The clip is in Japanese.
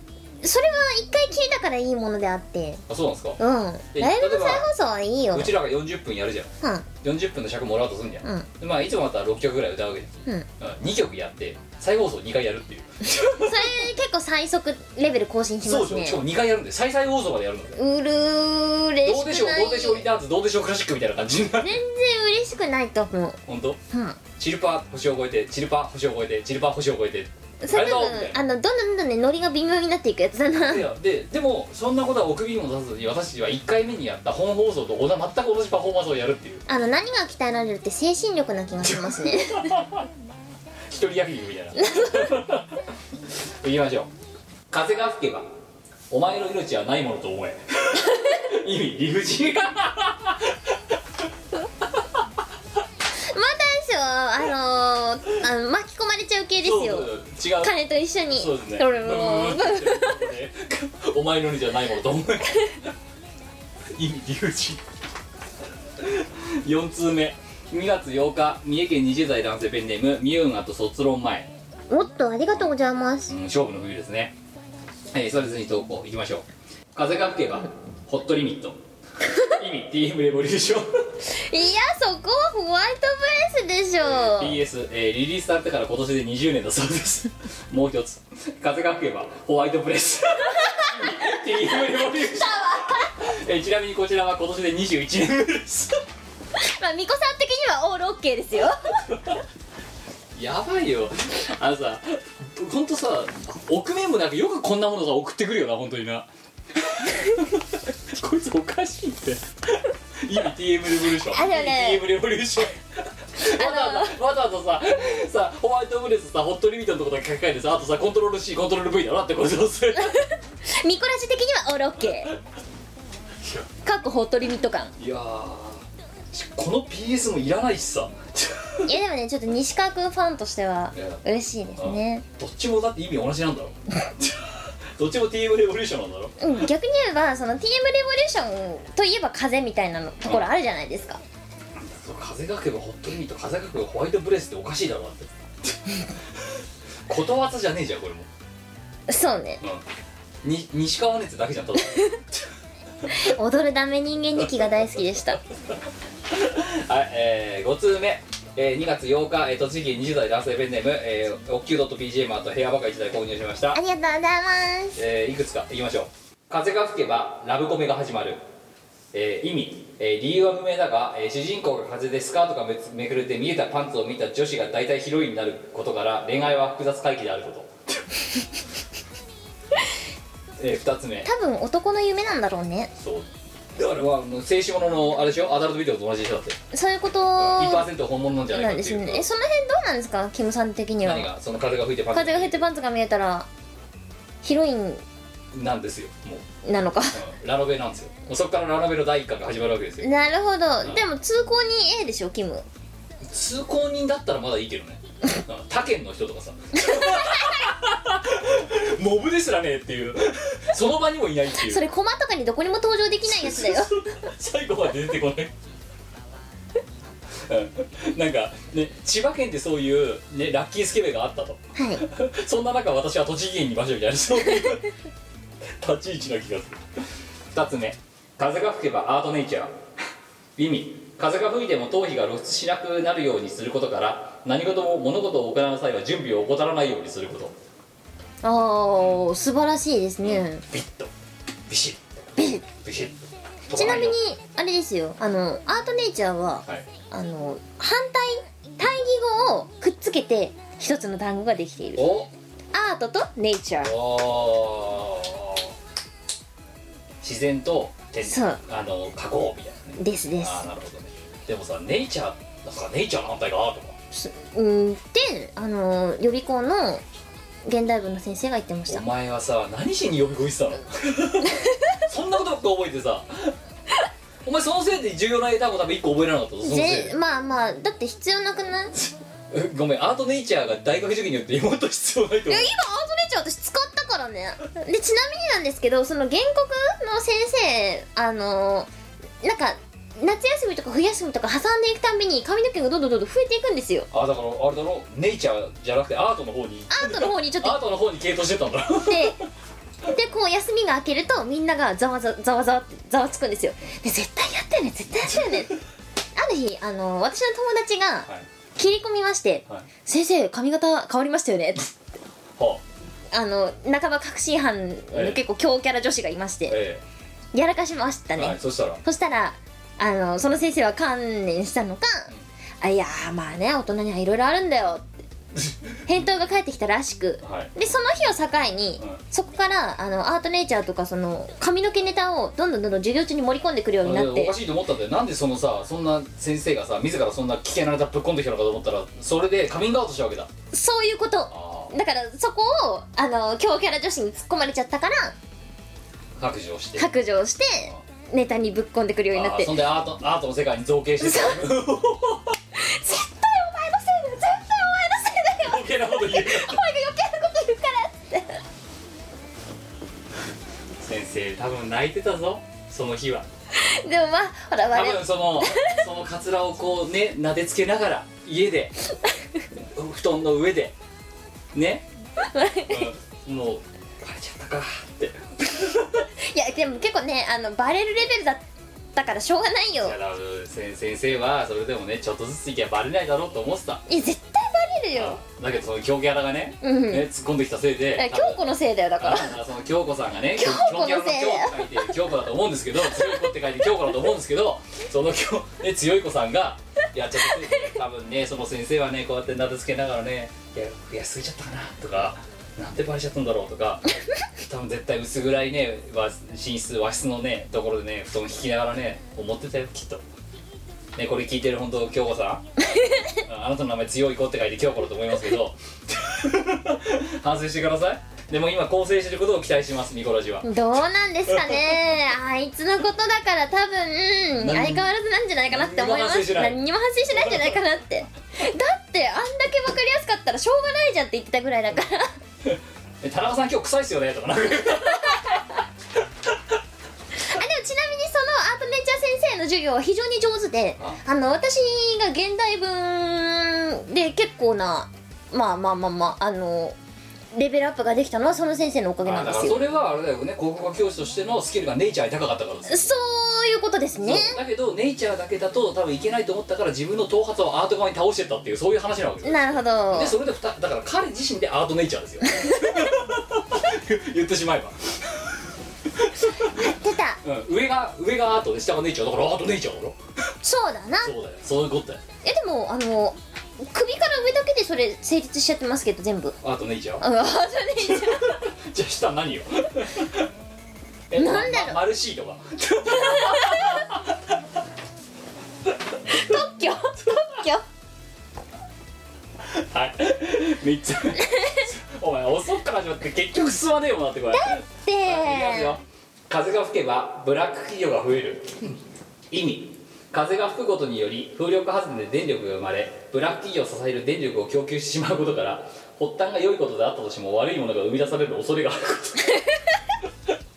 それは一回聞いたからいいものであってあそうなんですかうんライブえ例のえば再放送はいいようちらが40分やるじゃんうん40分の尺もらうとすんじゃん、うんでまあいつもだったら6曲ぐらい歌うわけです、うんうん、2曲やって再放送2回やるっていうそれ結構最速レベル更新しそまうすでしょしかねも2回やるんで再再放送までやるのでうるうれどしうくなでいしょうどうでしょうリターンズどうでしょうクラシックみたいな感じになる全然嬉しくないと思う本当うんチルパ星を超えてチルパ星を超えてチルパ星を超えてそれ多ありがとうみたい分なあのどんどんどんどんねノリが微妙になっていくやつだないやででもそんなことはお首も出さずに私たちは1回目にやった本放送と同じ全く同じパフォーマンスをやるっていうあの何が鍛えられるって精神力な気がします ね一人焼肉みた いな行きましょう風が吹けばお前の命はないものと思え意味理不尽またでしょあのーあの巻き込まれちゃう系ですよそう違う彼と一緒にそうですね俺もブブーってお前のにじゃないものと思え意味理不尽4通目2月8日三重県20代男性ペンネームミューンアと卒論前、おっとありがとうございまうすん、勝負の冬ですねえー、それぞれに投稿いきましょう風が吹けばホットリミット意味 TM レボリューションいやそこはホワイトブレスでしょ PS、えーリリースされてから今年で20年だそうですもう一つ風が吹けばホワイトプレス TM レボリューションえちなみにこちらは今年で21年目ですまあ巫女さん的にはオールオッケー ですよやばいよあのさほんとさ臆面もなくよくこんなものさ送ってくるよな本当に なこいつおかしいって意味 TM レボリューションあのね TM レボリューションわざわざわざわざささホワイトブレスさホットリミットのとこだけ書き換えてさあとさコントロール C コントロール V だろってことをするいミコラジ的にはオールオッケーかっこホットリミット感やいやーしこの PS もいらないしさいやでもねちょっと西川君ファンとしてはいや嬉しいですねどっちもだって意味同じなんだろどっちも TM レボリューションなんだろうん逆に言えばその TM レボリューションといえば風みたいなのところあるじゃないですかそう風が吹けばホットリミット風が吹けばホワイトブレスっておかしいだろだって ことわざじゃねえじゃんこれも、そうねうん、に西川熱だけじゃんただ 踊るダメ人間日記が大好きでしたはいえー、5通目えー、2月8日、えー、栃木県20代男性ペンネーム、えー、おっきゅう .pgm あと部屋ばか1台購入しましたありがとうございますえーいくつかいきましょう風が吹けばラブコメが始まる、えー意味、えー理由は無名だが、えー主人公が風でスカートがめつめくれて見えたパンツを見た女子が大体ヒロインになることから恋愛は複雑回帰であること え2つ目多分男の夢なんだろうねそうだからまあもう静止もののあれでしょアダルトビデオと同じでしょだってそういうこと1%本物なんじゃなないんかでってすいうねえその辺どうなんですかキムさん的には何がその風が吹いてパンツ風が減ってパンツが見えたらヒロインなんですよもう、なのかう んラノベなんですよもうそこからラノベの第一巻が始まるわけですよなるほうどんでも通行人 A でしょキム通行人だったらまだいいけど ねうん他県の人とかさモブですらねえっていうその場にもいないっていうそれコマとかにどこにも登場できないやつだよ最後まで出てこないうんなんかね千葉県ってそういう、ね、ラッキースケベがあったとはい そんな中私は栃木県にいましょうみたいなそういう立ち位置な気がする2つ目風が吹けばアートネイチャー意味風が吹いても頭皮が露出しなくなるようにすることから何事も物事を行う際は準備を怠らないようにすることあー素晴らしいですね、ビッとビシッビシッビシッとちなみにあれですよあのアートネイチャーは、はいあの反対対義語をくっつけて一つの単語ができているおアートとネイチャーおー自然と天そうあの加工みたいなねですでああなるほどねでもさネイチャーなんかネイチャーの反対がアートかすうんであの予備校の現代文の先生が言ってましたお前はさ何しに呼び込いてたの そんなことばっか覚えてさお前そのせいで重要な英単語多分1個覚えられなかったぞそのせいぜまあまあだって必要なくないいや今アートでごめんアートネイチャーが大学受験によって妹必要ないと思うネイチャー私使ったからねでちなみになんですけどその原告の先生あのなんか夏休みとか冬休みとか挟んでいくたんびに髪の毛がどんどんどんどん増えていくんですよあだからあれだろネイチャーじゃなくてアートの方にアートの方にちょっとアートの方に傾倒してったんだろででこう休みが明けるとみんながざわざざわざわってざわつくんですよで絶対やったよね絶対やったよねある日あの私の友達がはい切り込みましてはい「先生髪型変わりましたよね」ってはああの半ば確信犯ええの結構強キャラ女子がいましてえやらかしましたえはいねそしたらそしたらあのその先生は観念したのか「あいやーまあね大人にはいろいろあるんだよ」って返答が返ってきたらしく はいでその日を境に、うんそこからあのアートネイチャーとかその髪の毛ネタをどんどんどんどん授業中に盛り込んでくるようになっおてかしいと思ったんだよなんでそのさそんな先生がさ自らそんな危険なネタぶっ込んできたのかと思ったらそれでカミングアウトしたわけだそういうことあだからそこをあの強キャラ女子に突っ込まれちゃったからあ白状して白状してネタにぶっ込んでくるようになっあーてそんでアートアートの世界に造形してた絶対お前のせいだよ絶対お前の余せいだよ計なこと言うお前が余計なこと言うからって先生多分泣いてたぞその日はでもまあほら多我々分そのそのカツラをこうね撫でつけながら家で布団の上でね、うんもうバレちゃったかっていやでも結構ねあのバレるレベルだったからしょうがないよいやだから先先生はそれでもねちょっとずついけばバレないだろうと思ってたいや絶対バレるいよだけどその強キャラがね,、うんね突っ込んできたせいでだから京子のせいだよだからあのその京子さんがね京子のせいだよ京子って書いて京子だと思うんですけど強い子って書いて京子だと思うんですけどそのきょ、ね、強い子さんがやっちゃったせいで多分ねその先生はねこうやってなでつけながらね「いや増やしすぎちゃったかな」とか「なんでバレちゃったんだろう」とか多分絶対薄暗いね和寝室和室のねところでね布団引きながらね思ってたよきっと。ね、これ聞いてる本当京子さんああなたの名前強い子って書いて京子だと思いますけ ど反省してくださいでも今更生してることを期待しますニコラジはどうなんですかねあいつのことだから多分何相変わらずなんじゃないかなって思いま何にも反省すしない何にも反省しないんじゃないかなってだってあんだけ分かりやすかったらしょうがないじゃんって言ってたぐらいだからえ田中さん今日臭いっすよねとかなんかあでもちなみにそのアートネイチャー先生の授業は非常に上手でああの私が現代文で結構なまあまあまあまああのレベルアップができたのはその先生のおかげなあんだでからすそれよはあれだよね国語教師としてのスキルがネイチャーに高かったからですそういうことですねそうだけどネイチャーだけだと多分いけないと思ったから自分の頭髪をアート側に倒してったっていうそういう話なわけですよなるほどでそれでふただから彼自身でアートネイチャーですよ言ってしまえば出たうん、上が上がアートで下がネイチャーだからアートネイチャーだろそうだなそうだよそういうことだよえでもあの首から上だけでそれ成立しちゃってますけど全部アートネイチャーああそれ いいじゃんじゃあ下 何よなんだろうまマルシーとか特許特許はい3つ お前遅っから始まって結局進まねえよなってこれいきますでよ風が吹けばブラック企業が増える意味風が吹くことにより風力発電で電力が生まれブラック企業を支える電力を供給してしまうことから発端が良いことであったとしても悪いものが生み出される恐れがあること